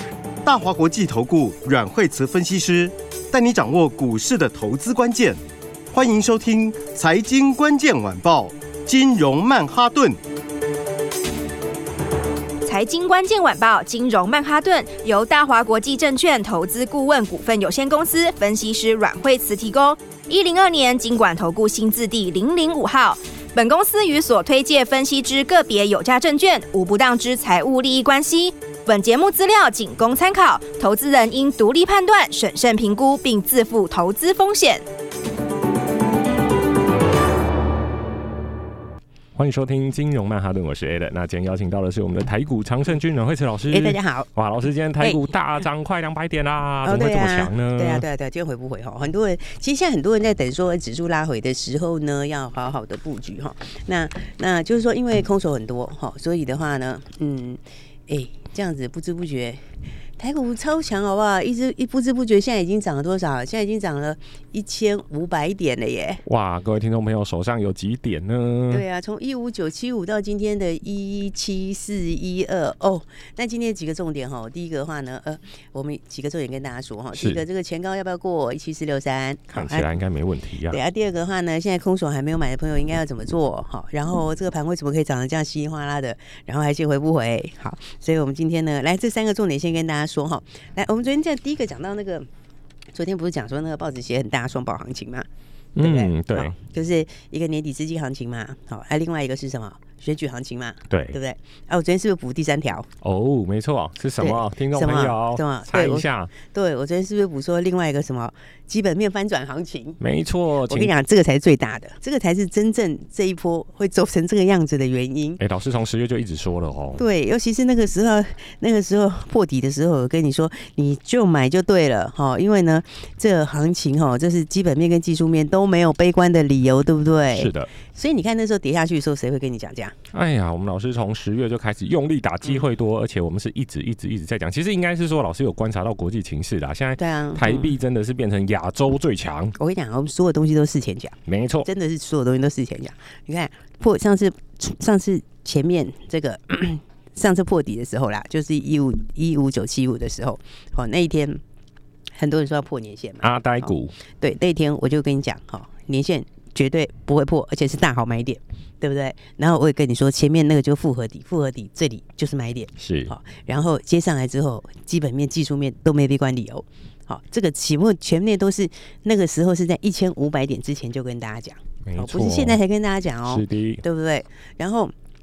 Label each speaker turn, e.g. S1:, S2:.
S1: 大华国际投顾阮惠慈分析师带你掌握股市的投资关键。欢迎收听《财经关键晚报》，金融曼哈顿。
S2: 财经关键晚报，金融曼哈顿由大华国际证券投资顾问股份有限公司分析师阮惠慈提供。一零二年经管投顾新字第零零五号。本公司与所推介分析之个别有价证券无不当之财务利益关系。本节目资料仅供参考，投资人应独立判断、审慎评估，并自负投资风险。
S3: 欢迎收听金融曼哈顿，我是 A 的。那今天邀请到的是我们的台股常胜军阮惠慈老师。
S4: 哎、大家好。
S3: 哇，老师，今天台股大涨快两百点啦，啊怎么会这么强呢？
S4: 对啊，对啊，对啊，今天回不回哈？很多人其实现在很多人在等说呃指数拉回的时候呢，要好好的布局哈。那那就是说，因为空手很多哈，所以的话呢，嗯，哎、这样子不知不觉，台股超强好不好？一直一不知不觉，现在已经涨了多少？现在已经涨了一千五百点了耶！
S3: 哇，各位听众朋友，手上有几点呢？
S4: 对啊，从一五九七五到今天的一七四一二哦。那今天几个重点哈，第一个的话呢，呃，我们几个重点跟大家说哈。第一
S3: 是
S4: 个，这个前高要不要过一七四六三？
S3: 看起来应该没问题呀、
S4: 对啊，第二个的话呢，现在空手还没有买的朋友应该要怎么做？好，然后这个盘为什么可以涨得这样稀里哗啦的？然后还是回不回？好，所以我们今天呢，来这三个重点先跟大家说哈。来，我们昨天在第一个讲到那个，昨天不是讲说那个报纸写很大双宝行情嘛，对不对？
S3: 嗯，对
S4: 好就是一个年底资金行情嘛。好，那、另外一个是什么？选举行情嘛，对不
S3: 对
S4: 对？啊，我昨天是不是补第三条？
S3: 哦，没错，是什么？听众朋
S4: 什
S3: 友
S4: 么什么
S3: 猜
S4: 对
S3: 一
S4: 我
S3: 下，
S4: 对我昨天是不是补说另外一个什么基本面翻转行情？
S3: 没错，
S4: 我跟你
S3: 请
S4: 讲，这个才是最大的，这个才是真正这一波会走成这个样子的原因。
S3: 哎，老师从十月就一直说了哦，
S4: 对，尤其是那个时候，那个时候破底的时候，我跟你说，你就买就对了哈，因为呢，这个行情哈，这是基本面跟技术面都没有悲观的理由，对不对？
S3: 是。的，
S4: 所以你看那时候跌下去的时候，谁会跟你讲价？
S3: 哎呀，我们老师从十月就开始用力打机会
S4: 嗯
S3: 多，而且我们是一直一直一直在讲。其实应该是说，老师有观察到国际情势啦，现在
S4: 对啊，
S3: 台
S4: 嗯
S3: 币真的是变成亚洲最强，
S4: 我跟你讲，我们所有东西都事前讲，
S3: 没错，
S4: 真的是所有东西都事前讲。你看破上次上次前面这个 上次破底的时候啦，就是一五一五九七五的时候，哦那一天很多人说要破年线嘛，
S3: 阿呆股
S4: 对，那一天我就跟你讲，哈、年限绝对不会破，而且是大好买点，对不对？然后我也跟你说，前面那个就复合底，复合底这里就是买点，
S3: 是
S4: 好、然后接上来之后，基本面、技术面都没悲观理由。好、这个起幕全面都是那个时候是在一千五百点之前就跟大家讲，
S3: 没
S4: 哦，
S3: 错，
S4: 不是现在才跟大家讲哦，
S3: 是的，
S4: 对不对？然后